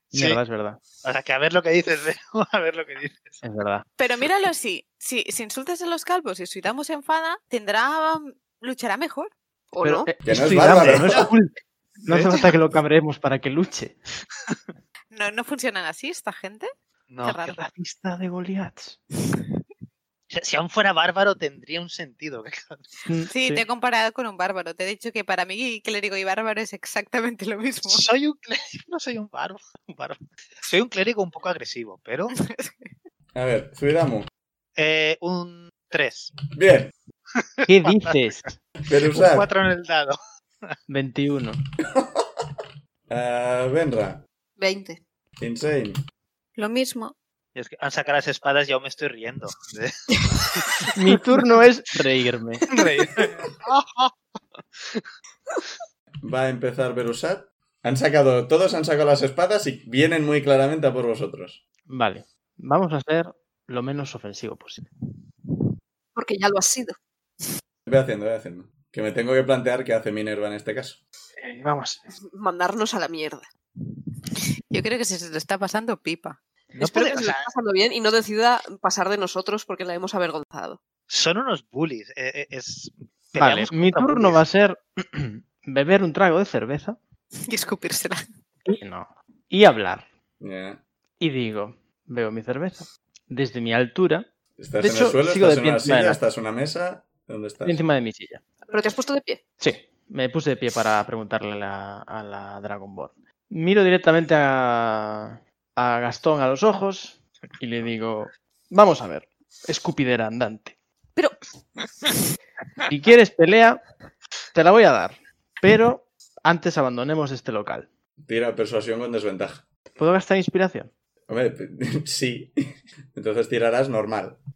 Sí. Mierda, es verdad. O sea, que a ver lo que dices, Bego, a ver lo que dices. Es verdad. Pero míralo así. Si, si insultas a los calvos y Suidamo se enfada, tendrá luchará mejor. ¿O Pero, no? eh, Que no es estoy bárbaro. dando, no es cool. No ¿Eh? hace falta que lo cabremos para que luche. No, no funcionan así esta gente. No, Qué qué raro. raro. Racista de Goliaths. Si- Si aún fuera bárbaro, tendría un sentido. qué cabrón. Mm, Sí, te he comparado con un bárbaro. Te he dicho que para mí clérigo y bárbaro es exactamente lo mismo. Soy un clérigo, no soy un bárbaro. un bárbaro. Soy un clérigo un poco agresivo, pero. A ver, Zuidamu. eh, un 3. Bien, ¿Qué dices? Un Berusat. 4 en el dado. 21. ah, Benra. 20. Insane. Lo mismo. Y es que han sacado las espadas y aún me estoy riendo. de- Mi turno es reírme. reír. Va a empezar Berusat. Han sacado, todos han sacado las espadas y vienen muy claramente a por vosotros. Vale, vamos a ser lo menos ofensivo posible. Porque ya lo has sido. Ve haciendo, ve haciendo. Que me tengo que plantear qué hace Minerva en este caso. Eh, vamos. Mandarnos a la mierda. Yo creo que se lo está pasando pipa. No Espero puede- que o se lo sea, esté pasando bien y no decida pasar de nosotros porque la hemos avergonzado. son unos bullies. eh, eh, es, Vale, peleamos mi contra turno bullies. va a ser beber un trago de cerveza. Y escupírsela. Y no. Y hablar. Ya. Y digo, veo mi cerveza. Desde mi altura, Estás De en hecho, el suelo, sigo estás en de una pie encima de silla, la- estás en una mesa. ¿Dónde estás? encima de mi silla. Pero te has puesto de pie. Sí, me puse de pie para preguntarle a la, a la Dragon Ball. Miro directamente a, a Gastón a los ojos y le digo, vamos a ver, escupidera andante. Pero- Si quieres pelea, te la voy a dar, pero antes abandonemos este local. Tira persuasión con desventaja. ¿Puedo gastar inspiración? Hombre, sí. Entonces tirarás normal,